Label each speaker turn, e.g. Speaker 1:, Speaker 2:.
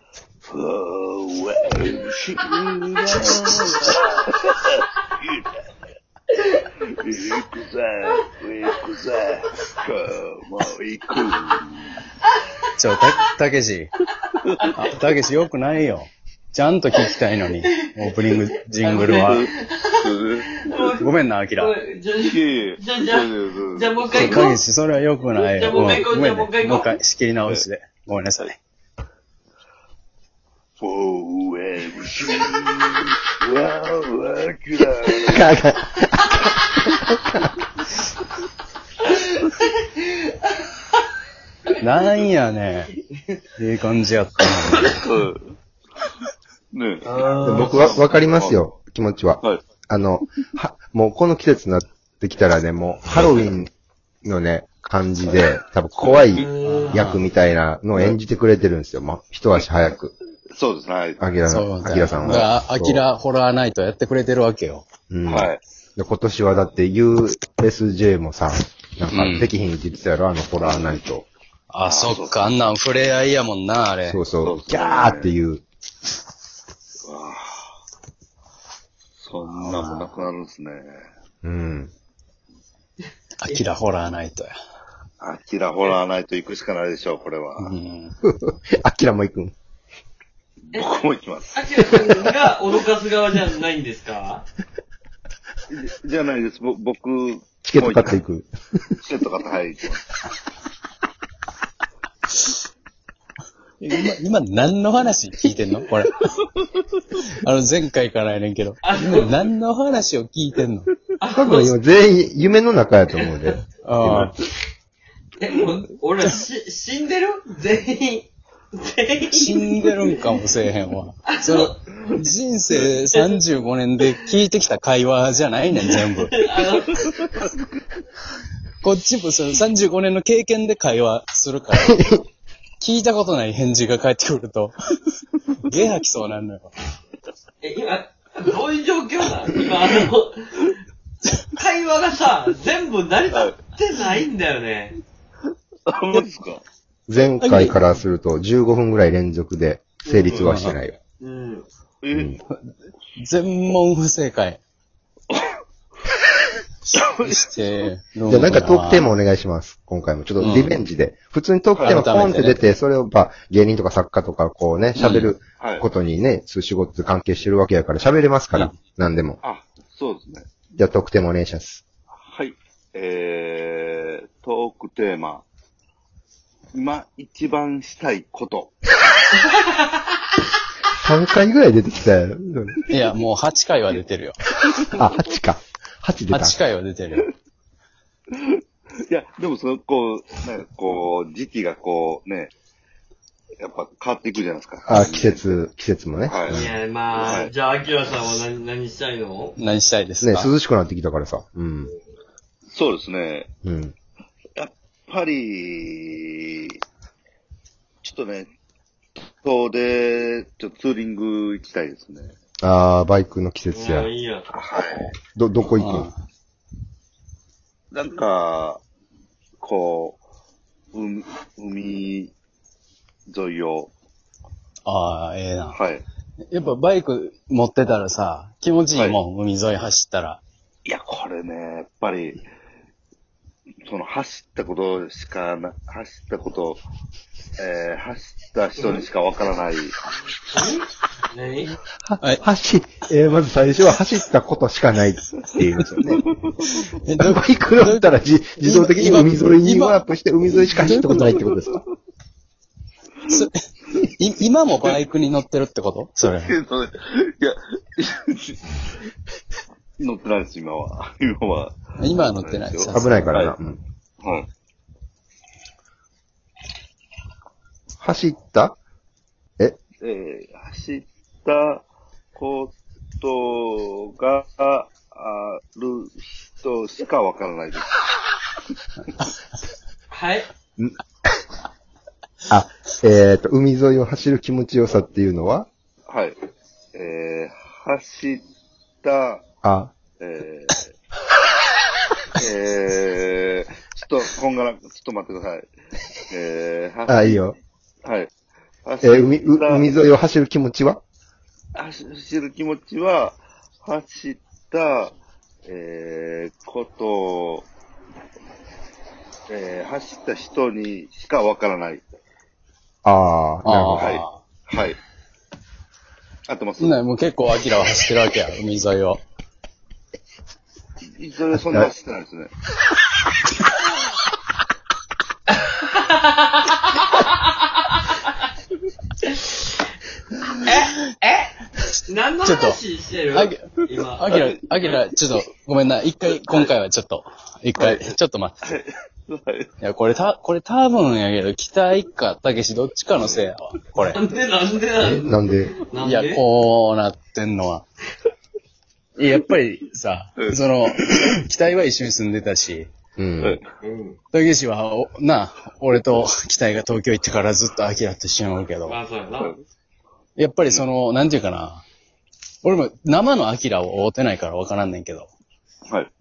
Speaker 1: 行くぜ、行くぜ、今日も行く。
Speaker 2: ちょ、た、たけし。あたけしよくないよ。ちゃんと聞きたいのに、オープニング、ジングルは。ごめんな、アキラ。
Speaker 3: じゃ
Speaker 1: いえいえ
Speaker 3: じゃじゃあ、じゃあもう一回行こ
Speaker 2: た
Speaker 3: う
Speaker 2: け。し、それは良くない
Speaker 3: じ
Speaker 2: よ。
Speaker 3: ゃあもう一回行こう
Speaker 2: ごめんね
Speaker 3: じゃあもう一回行こう
Speaker 2: もう一回仕切り直しで。ごめんなさい。
Speaker 1: 4MC、ワンワキラ
Speaker 2: なんやねん。いい感じやったのに。
Speaker 1: ねえ、
Speaker 4: 僕は、わかりますよ、気持ちは。
Speaker 1: はい。
Speaker 4: あの、は、もうこの季節になってきたらね、もうハロウィンのね、感じで、多分怖い役みたいなのを演じてくれてるんですよ。もう一足早く。
Speaker 1: そうですね、はい。
Speaker 4: アキラ
Speaker 2: そう
Speaker 4: の、
Speaker 2: だ
Speaker 4: ア
Speaker 2: よ
Speaker 4: キラさん
Speaker 2: だから
Speaker 4: は。
Speaker 2: あアキラホラーナイトやってくれてるわけよ。
Speaker 4: うん。
Speaker 1: はい。
Speaker 4: で今年はだって USJ もさ、なんかできひんって言ってたやろ、あのホラーナイト。
Speaker 2: あ、そっか。あんなん触れ合いやもんな、あれ
Speaker 4: そ。うそう
Speaker 1: そ、う
Speaker 4: ギャーっていう。
Speaker 1: そんなもんなくなるんですね。
Speaker 4: うん。
Speaker 2: アキラホラーナイトや。
Speaker 1: あきらほらないと行くしかないでしょう、これは。
Speaker 2: うん。
Speaker 4: アキラも行くん。
Speaker 1: 僕も行きます。
Speaker 3: アキラさんが脅かす側じゃないんで すか
Speaker 1: じじゃないです。ぼ僕、
Speaker 4: チケット買っていく。
Speaker 1: チケット買って、はい、行きます。
Speaker 2: 今、今何の話聞いてんの これ。あの、前回からやねんけど。
Speaker 3: あ
Speaker 2: 今何の話を聞いてんの
Speaker 4: 多分今全員夢の中やと思うで。
Speaker 2: ああ。
Speaker 3: え、もう、俺らし、死んでる全員。全員。
Speaker 2: 死んでるんかもせえへんわ。その、人生35年で聞いてきた会話じゃないねん、全部。
Speaker 3: あの、
Speaker 2: こっちもその35年の経験で会話するから、聞いたことない返事が返ってくる と、ゲー吐きそうなんのよ。
Speaker 3: え、今、どういう状況なん今、あの、会話がさ、全部成り立ってないんだよね。
Speaker 1: あ、マジですか
Speaker 4: 前回からすると15分ぐらい連続で成立はしてないよ。
Speaker 3: うん。
Speaker 1: え、
Speaker 2: 全問不正解。してる
Speaker 4: じゃあなんかトークテー
Speaker 2: も
Speaker 4: マお願いします。今回も。ちょっ
Speaker 2: うん
Speaker 4: とリベンジで。普通にトークテーマポンって出て、それをやっぱ芸人とか作家とかこうね、喋る
Speaker 1: はい
Speaker 4: こ。とにね、そういう仕事と関係してるわけやから喋れますか
Speaker 2: う
Speaker 4: ら。何でも。
Speaker 1: あ、そうですね。
Speaker 4: じゃあトークテーマお願いします。
Speaker 1: はい。えー、トークテーマ。今一番したいこと。
Speaker 4: 3回ぐらい出てきたよ。
Speaker 2: いや、もう8回は出てるよ。
Speaker 4: あ、8か。8出た。
Speaker 2: 8回は出てるよ。
Speaker 1: いや、でもその、こう、ね、こう、時期がこう、ね、やっぱ変わっていくじゃないですか。
Speaker 4: あ、季。節、季節もね。
Speaker 1: はい。
Speaker 3: いや、ま
Speaker 1: は
Speaker 3: あ、
Speaker 1: い
Speaker 3: じゃあ、アキラさんは何、何したいの
Speaker 2: 何したいです
Speaker 4: ね、
Speaker 2: か、
Speaker 4: 涼しくなってきたからさ。うん。
Speaker 1: そうですね。
Speaker 4: うん。
Speaker 1: やっぱり、ちょっとね、遠出、ちょっとツーリング行きたいですね。
Speaker 4: あー、バイクの季節や
Speaker 3: もう。いいよ。
Speaker 4: ど、どこ行く
Speaker 2: うん
Speaker 4: ん
Speaker 1: なんか、こう、海、海沿いを、
Speaker 2: ああ、ええな。
Speaker 1: はい。
Speaker 2: やっぱバイク持ってたらさ、気持ちいいもん、海沿い走ったら。
Speaker 1: いや、これね、やっぱり、その走ったことしかな、走ったこと、えー、走った人にしかわから ない、
Speaker 3: 何
Speaker 2: はい
Speaker 4: 走、えーまず最初は走ったことしかないって言いますよ ね。
Speaker 2: え、
Speaker 4: ど
Speaker 2: ど
Speaker 4: こ行くのだったらじ自動的に海沿いにワープして海沿いしか走ったことないってことですか
Speaker 2: そい今もバイクに乗ってるってことそれ。
Speaker 1: それいや、乗ってないです、今は。今は。
Speaker 2: 今は乗ってないです。
Speaker 4: 危ないからな、
Speaker 1: はい
Speaker 4: うん
Speaker 1: うん。
Speaker 4: 走った
Speaker 1: えー、走ったことがある人しかわからないです。
Speaker 3: はい。
Speaker 4: あ、えっ、と、海沿いを走る気持ちよさっていうのは
Speaker 1: はい。えー、走った、
Speaker 4: あ、
Speaker 1: えー、 えー、ちょっと、こんがら、ちょっと待ってください。えー、は、
Speaker 4: あ、いいよ。
Speaker 1: はい。
Speaker 4: えー海、う海沿いを走る気持ちは
Speaker 1: 走る気持ちは、走った、えー、ことを、えー、走った人にしかわからない。
Speaker 4: ああ、なるほど。
Speaker 1: はい。はい。合ってます
Speaker 2: そんなんもう結構アキラは走ってるわけや、海沿いを。
Speaker 1: それそんな走ってないですね。
Speaker 3: 何の話してる
Speaker 2: あき
Speaker 3: 今。
Speaker 2: アキラ、アキラ、ちょっと、ごめんな。一回、今回はちょっと、一回、ちょっと待って。
Speaker 1: はい
Speaker 2: いや、これた、これ多分やけど、北一か、たけし、どっちかのせいやわ。これ
Speaker 3: な。んでなんでな
Speaker 4: え
Speaker 3: んで
Speaker 4: なんで、
Speaker 3: なん
Speaker 2: い
Speaker 3: で
Speaker 2: や、こうなってんのは。 いややっぱりさ
Speaker 1: う、ん
Speaker 2: その、 期待は一緒に住んでたし、
Speaker 4: うん。
Speaker 3: うん。
Speaker 2: たけしは、おな、俺と期待が東京行ってからずっとアキラと一緒におるけど、
Speaker 3: まあ、そうやな。
Speaker 2: やっぱりその、なんていうかな、俺も生のアキラを追ってないからわからんねんけど、
Speaker 1: はい。